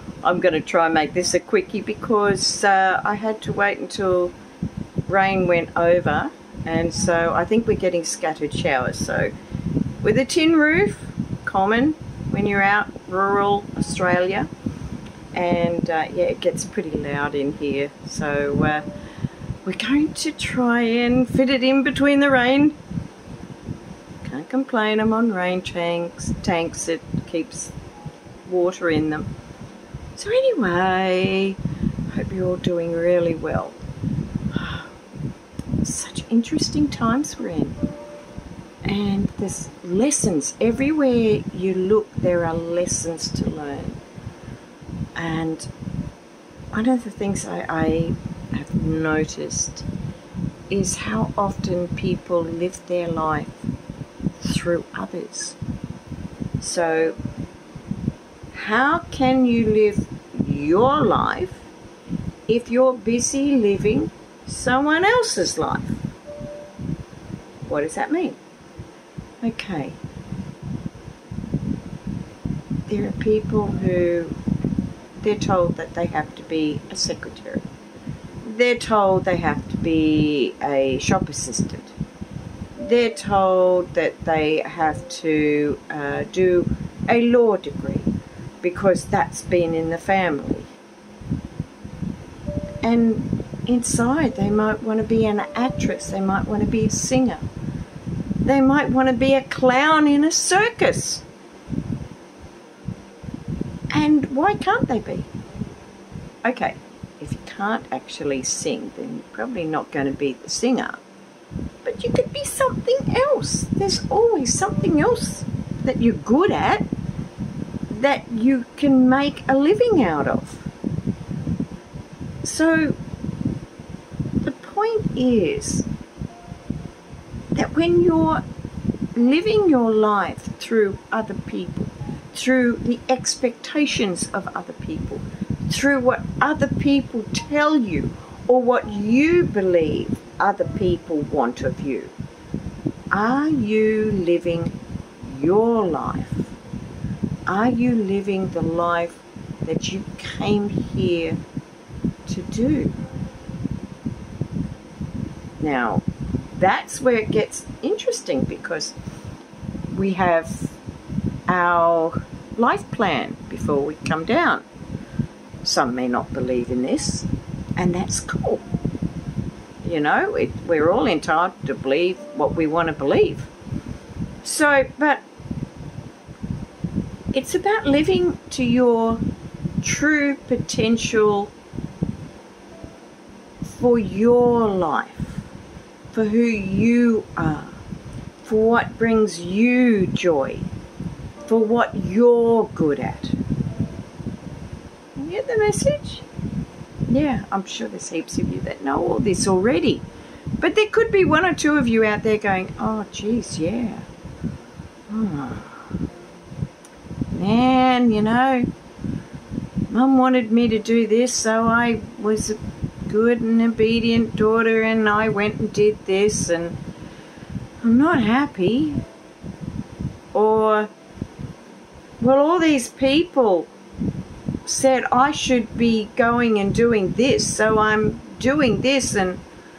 I'm going to try and make this a quickie because uh, I had to wait until rain went over and so I think we're getting scattered showers. So with a tin roof, common when you're out rural Australia and uh, yeah it gets pretty loud in here so uh, we're going to try and fit it in between the rain can't complain I'm on rain tanks tanks it keeps water in them. So anyway hope you're all doing really well. Such interesting times we're in. And there's lessons everywhere you look there are lessons to learn. And one of the things I, I have noticed is how often people live their life through others so how can you live your life if you're busy living someone else's life what does that mean Okay. There are people who they're told that they have to be a secretary. They're told they have to be a shop assistant. They're told that they have to uh, do a law degree because that's been in the family. And inside, they might want to be an actress, they might want to be a singer they might want to be a clown in a circus. And why can't they be? Okay, if you can't actually sing, then you're probably not going to be the singer. But you could be something else. There's always something else that you're good at that you can make a living out of. So the point is that when you're living your life through other people, through the expectations of other people, through what other people tell you or what you believe other people want of you, are you living your life? Are you living the life that you came here to do? Now, that's where it gets interesting because we have our life plan before we come down. Some may not believe in this, and that's cool. You know, it, we're all entitled to believe what we want to believe. So, but it's about living to your true potential for your life for who you are, for what brings you joy, for what you're good at. You get the message? Yeah, I'm sure there's heaps of you that know all this already. But there could be one or two of you out there going, oh, geez, yeah. Oh. Man, you know, Mum wanted me to do this, so I was a good and obedient daughter and I went and did this and I'm not happy. Or, well, all these people said I should be going and doing this, so I'm doing this and